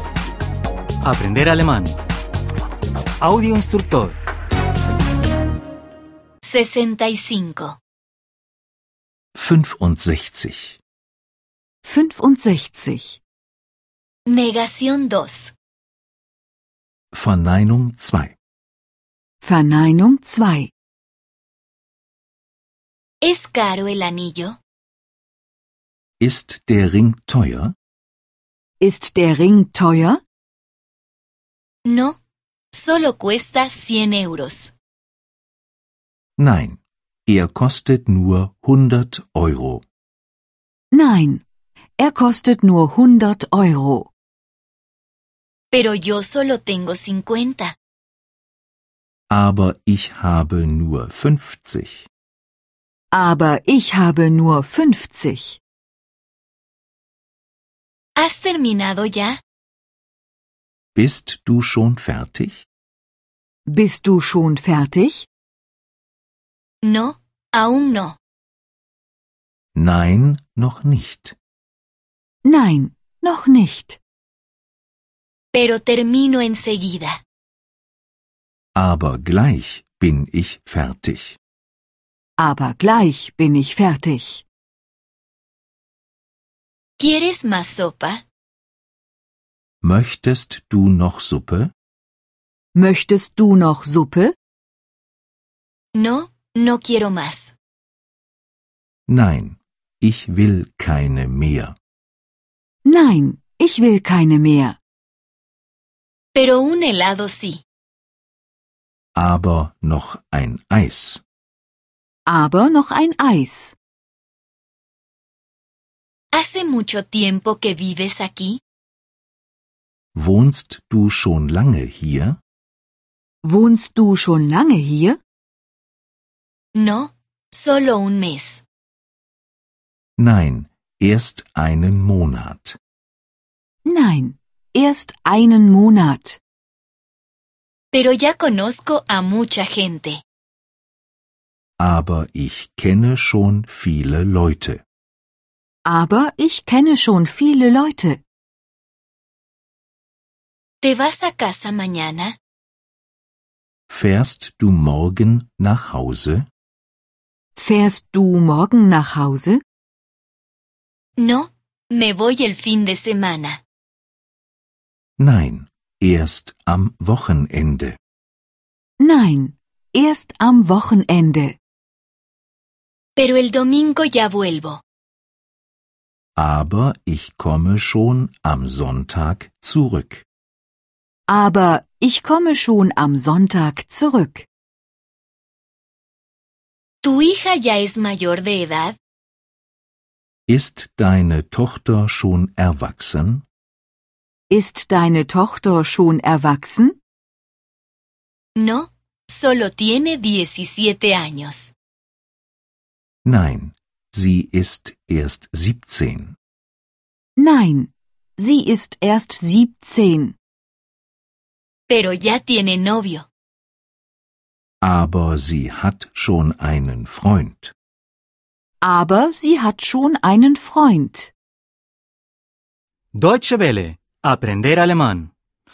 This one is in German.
Aprender alemán. Audio instructor. 65. 65. 65. Negación 2. Verneinung 2. Verneinung 2. ¿Es caro el anillo? Ist der Ring teuer? Ist der Ring teuer? No. Solo cuesta 100 euros. Nein. Er kostet nur 100 Euro. Nein. Er kostet nur 100 Euro. Pero yo solo tengo 50. Aber ich habe nur 50. Aber ich habe nur 50. ¿Has terminado ya? Bist du schon fertig? Bist du schon fertig? No, aún no. Nein, noch nicht. Nein, noch nicht. Pero termino enseguida. Aber gleich bin ich fertig. Aber gleich bin ich fertig. ¿Quieres más sopa? Möchtest du noch Suppe? Möchtest du noch Suppe? No, no quiero más. Nein, ich will keine mehr. Nein, ich will keine mehr. Pero un helado sí. Aber noch ein Eis. Aber noch ein Eis. ¿Hace mucho tiempo que vives aquí? Wohnst du schon lange hier? Wohnst du schon lange hier? No, solo un mes. Nein, erst einen Monat. Nein. Erst einen Monat. Pero ya conozco a mucha gente. Aber ich kenne schon viele Leute. Aber ich kenne schon viele Leute. ¿Te vas a casa mañana? Fährst du morgen nach Hause? Fährst du morgen nach Hause? No, me voy el fin de semana. Nein, erst am Wochenende. Nein, erst am Wochenende. Pero el domingo ya vuelvo. Aber ich komme schon am Sonntag zurück. Aber ich komme schon am Sonntag zurück. ¿Tu hija ya es mayor de edad? Ist deine Tochter schon erwachsen? Ist deine Tochter schon erwachsen? No, solo tiene 17 años. Nein, sie ist erst 17. Nein, sie ist erst 17, Pero ya tiene novio. Aber sie hat schon einen Freund. aber sie hat schon einen Freund. Deutsche Welle. Aprender alemán.